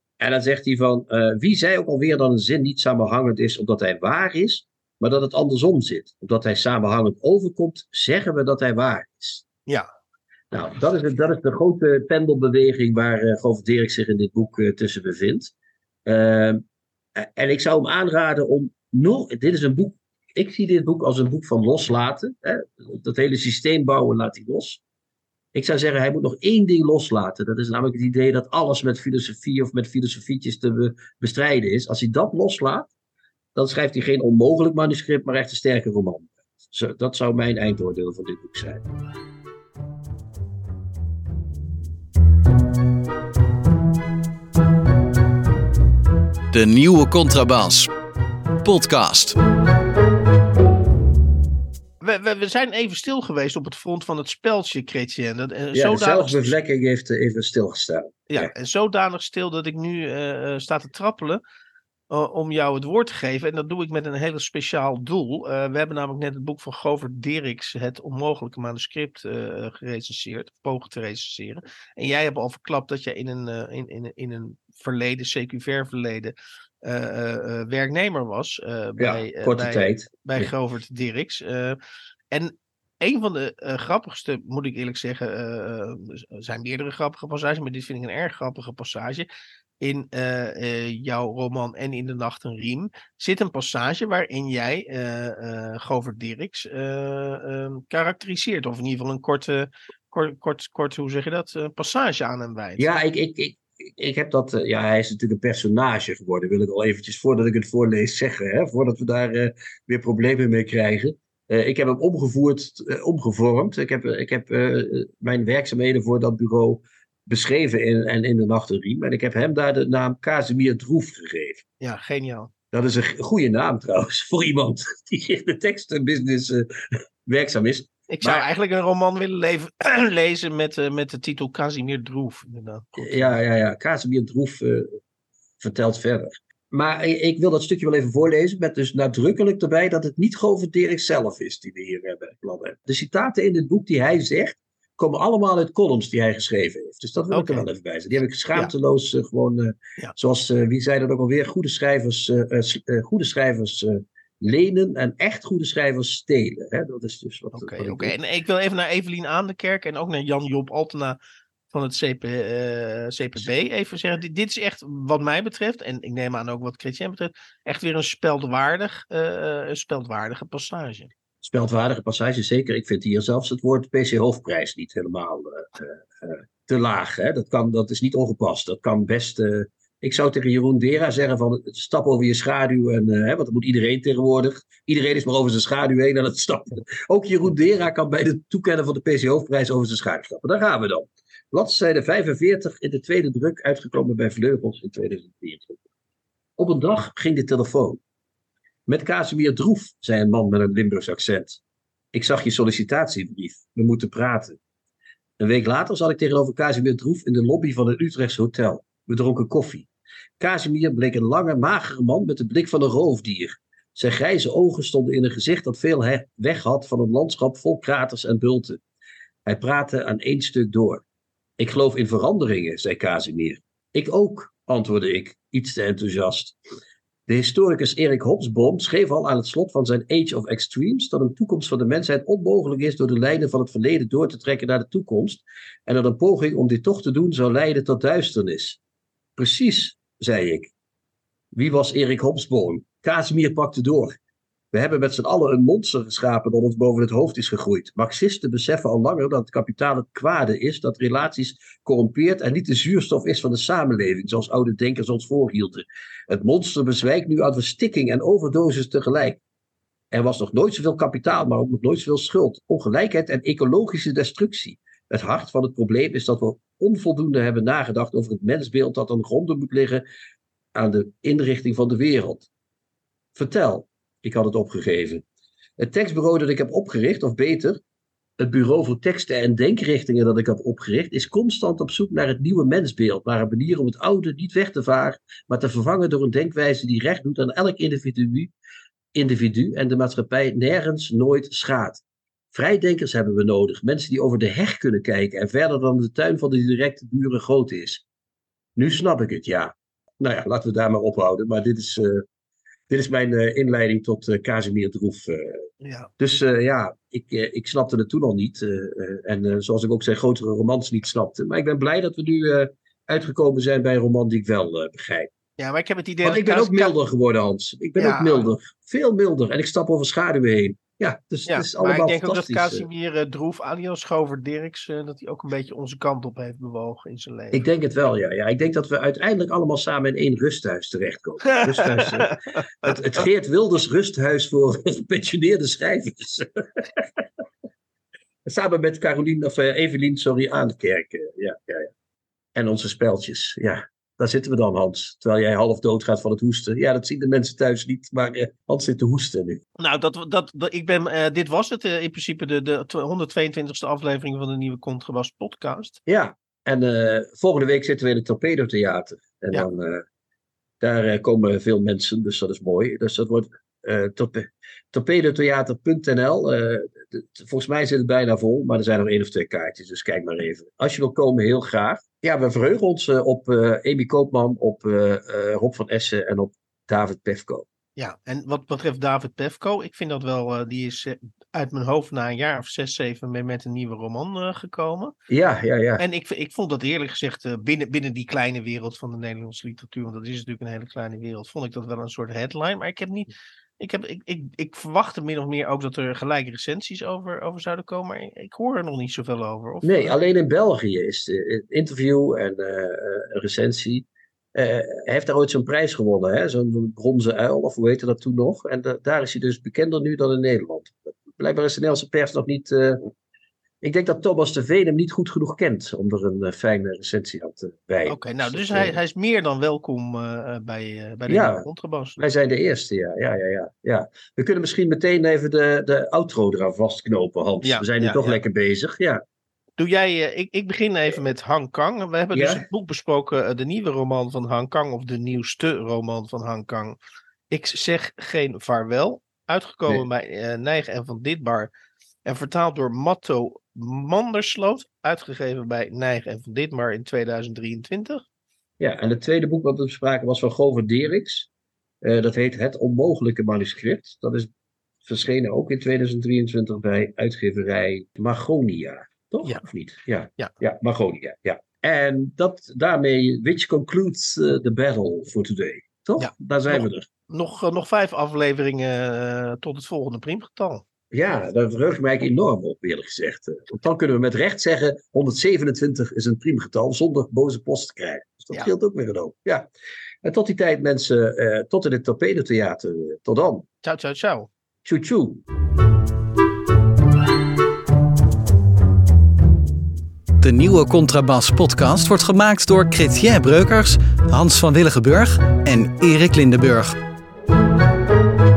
En dan zegt hij van, wie zei ook alweer dat een zin niet samenhangend is omdat hij waar is, maar dat het andersom zit. Omdat hij samenhangend overkomt, zeggen we dat hij waar is. Ja. Nou, dat is, dat is de grote pendelbeweging waar eh Govert zich in dit boek eh, tussen bevindt. Ehm, en ik zou hem aanraden om dit is een boek, ik zie dit boek als een boek van loslaten. Hè? Dat hele systeem bouwen laat hij los. Ik zou zeggen, hij moet nog één ding loslaten. Dat is namelijk het idee dat alles met filosofie of met filosofietjes te be- bestrijden is. Als hij dat loslaat, dan schrijft hij geen onmogelijk manuscript, maar echt een sterke roman. Dat zou mijn eindoordeel van dit boek zijn. De nieuwe Contrabas. Podcast. We, we, we zijn even stil geweest op het front van het speltje, Chrétien. Dat, eh, Ja, de zodanig- zelfbevlekking heeft eh, even stilgestaan. Ja, Ja. en zodanig stil dat ik nu eh, eh, sta te trappelen. Om jou het woord te geven. En dat doe ik met een hele speciaal doel. we hebben namelijk net het boek van Govert Dirks, Het Onmogelijke Manuscript, uh, gerecenseerd, pogen te recenseren. En jij hebt al verklapt dat je in een, in, in, in een verleden, CQ-ver verleden, werknemer was. bij, ja, korte bij, tijd. Bij ja. Govert Dirks. en een van de uh, grappigste, moet ik eerlijk zeggen, uh, er zijn meerdere grappige passages, maar dit vind ik een erg grappige passage. In uh, jouw roman En in de Nacht een Riem zit een passage waarin jij Govert Dirks ehm, karakteriseert. Of in ieder geval een korte, kort, kort, hoe zeg je dat, passage aan hem wijdt. Ja, ik, ik, ik, ik heb dat, ja, hij is natuurlijk een personage geworden, wil ik al eventjes, voordat ik het voorlees, zeggen, hè, voordat we daar weer problemen mee krijgen. Ik heb hem omgevoerd, omgevormd. Ik heb, ik heb mijn werkzaamheden voor dat bureau beschreven in, en in de nachtenriem. En ik heb hem daar de naam Casimir Droef gegeven. Ja, geniaal. Dat is een goede naam trouwens, voor iemand die in de tekstenbusiness werkzaam is. Ik zou maar, eigenlijk een roman willen leven, lezen met, met de titel Casimir Droef. Inderdaad. Ja, ja, ja. Casimir Droef vertelt verder. Maar ik wil dat stukje wel even voorlezen, met dus nadrukkelijk erbij dat het niet Govert zelf is die we hier hebben. De citaten in het boek die hij zegt, komen allemaal uit columns die hij geschreven heeft. Dus dat wil okay. ik er wel even bij zeggen. Die heb ik schaamteloos ja. uh, gewoon, ja. zoals, uh, wie zei dat ook alweer, goede schrijvers, goede schrijvers lenen en echt goede schrijvers stelen. Hè? Dat is dus wat... Oké, okay, oké. en ik wil even naar Evelien Aandekerk en ook naar Jan-Job Altena van het CP, uh, CPB even zeggen. Dit, dit, is echt, wat mij betreft, en ik neem aan ook wat Chrétien betreft, echt weer een speldwaardig, uh, een speldwaardige passage. Speldwaardige passage, zeker. Ik vind hier zelfs het woord PC-hoofdprijs niet helemaal uh, te laag. Hè? Dat, kan, dat is niet ongepast. Dat kan best. ik zou tegen Jeroen Dera zeggen: van stap over je schaduw. En, hè, want dat moet iedereen tegenwoordig. Iedereen is maar over zijn schaduw heen aan het stappen. Ook Jeroen Dera kan bij de toekennen van de PC-hoofdprijs over zijn schaduw stappen. Daar gaan we dan. Bladzijde 45 in de tweede druk, uitgekomen bij Vleugels in 2024. Op een dag ging de telefoon. Met Casimir Droef, zei een man met een Limburgs accent. Ik zag je sollicitatiebrief. We moeten praten. Een week later zat ik tegenover Casimir Droef in de lobby van het Utrechtse hotel. We dronken koffie. Casimir bleek een lange, magere man met de blik van een roofdier. Zijn grijze ogen stonden in een gezicht dat veel weg had van een landschap vol kraters en bulten. Hij praatte aan één stuk door. Ik geloof in veranderingen, zei Casimir. Ik ook, antwoordde ik, iets te enthousiast. De historicus Erik Hobsbawm schreef al aan het slot van zijn Age of Extremes dat een toekomst van de mensheid onmogelijk is door de lijnen van het verleden door te trekken naar de toekomst en dat een poging om dit toch te doen zou leiden tot duisternis. Precies, zei ik. Wie was Erik Hobsbawm? Casimir pakte door. We hebben met z'n allen een monster geschapen dat ons boven het hoofd is gegroeid. Marxisten beseffen al langer dat kapitaal het kwade is, dat relaties corrompeert en niet de zuurstof is van de samenleving, zoals oude denkers ons voorhielden. Het monster bezwijkt nu aan verstikking en overdosis tegelijk. Er was nog nooit zoveel kapitaal, maar ook nog nooit zoveel schuld, ongelijkheid en ecologische destructie. Het hart van het probleem is dat we onvoldoende hebben nagedacht over het mensbeeld dat aan gronden moet liggen aan de inrichting van de wereld. Vertel, ik had het opgegeven. Het tekstbureau dat ik heb opgericht, of beter, het bureau voor teksten en denkrichtingen dat ik heb opgericht, is constant op zoek naar het nieuwe mensbeeld, naar een manier om het oude niet weg te varen, maar te vervangen door een denkwijze die recht doet aan elk individu, individu en de maatschappij nergens nooit schaadt. Vrijdenkers hebben we nodig, mensen die over de heg kunnen kijken en verder dan de tuin van de directe buren groot is. Nu snap ik het, ja. Nou ja, laten we daar maar ophouden, maar dit is, uh, dit is mijn uh, inleiding tot uh, Casimir Droef. Uh. Ja. Dus ja, ik, ik snapte het toen al niet. en zoals ik ook zijn grotere romans niet snapte. Maar ik ben blij dat we nu uitgekomen zijn bij een roman die ik wel begrijp. Ja, maar ik heb het idee Want dat ik ben ook milder geworden, Hans. Ik ben Ja. ook milder. Veel milder. En ik stap over schaduwen heen. Ja, dus Ja, het is maar ik denk ook dat fantastisch. Casimir eh, Droef, alias Gover Dirks, eh, dat hij ook een beetje onze kant op heeft bewogen in zijn leven. Ik denk het wel, ja. ja. Ik denk dat we uiteindelijk allemaal samen in één rusthuis terechtkomen. Rusthuis, eh, het, het Geert Wilders rusthuis voor gepensioneerde schrijvers. samen met Carolien, of eh, Evelien, sorry, aan de kerk. eh, ja, ja, ja. En onze speltjes, ja. Daar zitten we dan, Hans. Terwijl jij half dood gaat van het hoesten. Ja, dat zien de mensen thuis niet, maar eh, Hans zit te hoesten nu. Nou, dat, dat, dat, ik ben, eh, dit was het eh, in principe, de, de 122e aflevering van de nieuwe Contrabas podcast. Ja, en volgende week zitten we in het Torpedo Theater. En Ja. dan, Daar komen veel mensen, dus dat is mooi. Dus dat wordt uh, torpedotheater.nl. Uh, volgens mij zit het bijna vol, maar er zijn nog één of twee kaartjes, dus kijk maar even. Als je wil komen, heel graag. Ja, we verheugen ons op Amy Koopman, op Rob van Essen en op David Pefko. Ja, en wat betreft David Pefko, ik vind dat wel, die is uit mijn hoofd na een jaar of zes, zeven mee met een nieuwe roman gekomen. Ja, ja, ja. En ik, ik vond dat eerlijk gezegd binnen, binnen die kleine wereld van de Nederlandse literatuur, want dat is natuurlijk een hele kleine wereld, vond ik dat wel een soort headline. Maar ik heb niet. Ik, heb, ik, ik, ik verwachtte min of meer ook dat er gelijke recensies over, over zouden komen, maar ik, hoor er nog niet zoveel over. Of, nee, alleen in België is het interview en uh, een recensie. hij heeft daar ooit zo'n prijs gewonnen, hè? zo'n bronzen uil, of hoe heette dat toen nog. En daar is hij dus bekender nu dan in Nederland blijkbaar is de Nederlandse pers nog niet. Uh, ik denk dat Thomas de Veen hem niet goed genoeg kent om er een uh, fijne recensie aan te wijden. Oké, nou, dus, dus hij, hij is meer dan welkom uh, bij, bij de ja, contrabas. Wij zijn de eerste, ja. Ja, ja, ja, ja. We kunnen misschien meteen even de, de outro eraan vastknopen, Hans. Ja, we zijn nu toch lekker bezig. Ja. Doe jij, ik, ik begin even met Han Kang. We hebben dus het boek besproken, de nieuwe roman van Han Kang, of de nieuwste roman van Han Kang. Ik zeg geen vaarwel. Uitgekomen bij uh, en van Ditbar. En vertaald door Matto Mandersloot. Uitgegeven bij Nijgen en van Ditmar in 2023. Ja, en het tweede boek wat we bespraken was van Govert Deriks. Uh, dat heet Het Onmogelijke Manuscript. Dat is verschenen ook in 2023 bij uitgeverij Magonia. Toch? Ja. Of niet? Ja, ja. ja Magonia. Ja. En dat daarmee, which concludes uh, the battle for today. Toch? Ja. Daar zijn we er nog, eh, nog vijf afleveringen eh, tot het volgende priemgetal. Ja, daar verheug ik mij enorm op, eerlijk gezegd. Eh, want dan kunnen we met recht zeggen: 127 is een priemgetal zonder boze post te krijgen. Dus dat ja. scheelt ook weer een hoop. Ja. En tot die tijd, mensen, uh, tot in het Torpedo-theater. Tot dan. Ciao, ciao, ciao. Tjoe, tjoe. De nieuwe Contrabas podcast wordt gemaakt door Chrétien Breukers, Hans van Willigenburg en Erik Lindenburg.